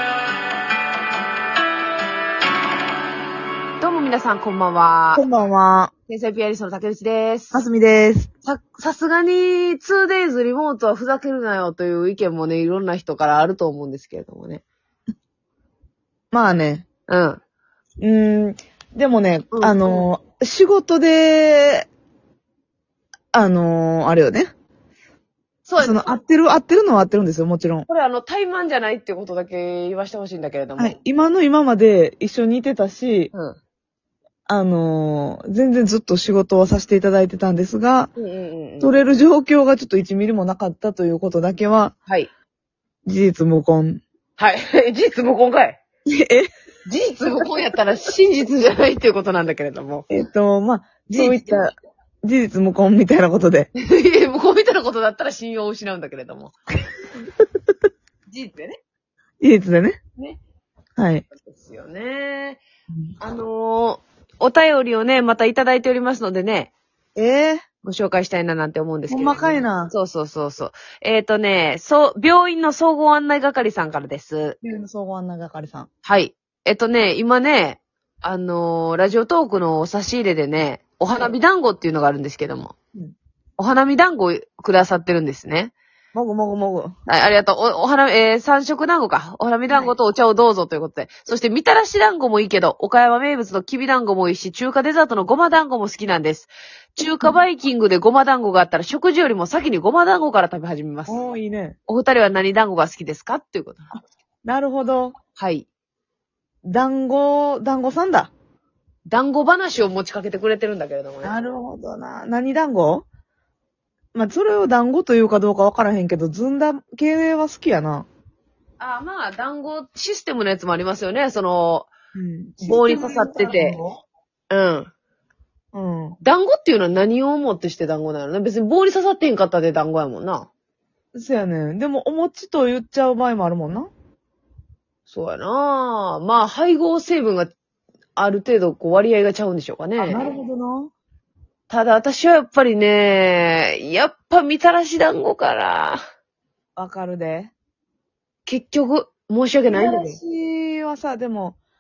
どうも皆さんこんばんはこ。んばんは。天才ピアニストの竹内です。ますみです。さ、さすがに 2days リモートはふざけるなよという意見もね、いろんな人からあると思うんですけれどもね。まあね。うん。うーん。でもね、うんあのー、仕事で、あのー、あれよね。そうです。その、合ってる、合ってるのは合ってるんですよ、もちろん。これあの、怠慢じゃないってことだけ言わしてほしいんだけれども。はい。。今の今まで一緒にいてたし、うん。あのー、全然ずっと仕事はさせていただいてたんですが、うんうんうん。取れる状況がちょっと1ミリもなかったということだけは、はい。事実無 根。はい。事実無根かい。え事実無根やったら真実じゃないっていうことなんだけれども。 えっと、まあ、事実そういった、事実無根みたいなことで。いや、無根みたいなことだったら信用を失うんだけれど も。事実でね。事実でね。ね。はい。ですよね。あのーお便りをね、またいただいておりますのでね、ええご紹介したいななんて思うんですけれども。細かいなそうそうそうそう。えっ、とね、そう、病院の総合案内係さんからです。ビルの総合案内係さん。はい。えっ、とね、今ね、あのーラジオトークのお差し入れでね、お花見団子っていうのがあるんですけども。うんお花見団子をくださってるんですね。もぐもぐもぐ。はい、ありがとう。お、お花、えー、三色団子か。お花見団子とお茶をどうぞということで。そして、みたらし団子もいいけど、岡山名物のきび団子もいいし、中華デザートのごま団子も好きなんです。中華バイキングでごま団子があったら、食事よりも先にごま団子から食べ始めます。おー、いいね。お二人は何団子が好きですかということ。なるほど。はい。団子、団子さんだ。団子話を持ちかけてくれてるんだけれどもね。なるほどな。何団子まあ、それを団子というかどうかわからへんけど、ずんだ系は好きやな。あ、まあ、団子システムのやつもありますよね。その、うん棒に刺さってて。うん。うん。団子っていうのは何を思ってして団子なのね。別に棒に刺さってへんかったで団子やもんな。そやねん。でも、お餅と言っちゃう場合もあるもんな。そうやなぁ。まあ、配合成分が、ある程度、こう、割合がちゃうんでしょうかね。ほどな。ただ、私はやっぱりね、やっぱ、みたらし団子から、わかるで。結局、申し訳ないんだけど。私はさ、でも、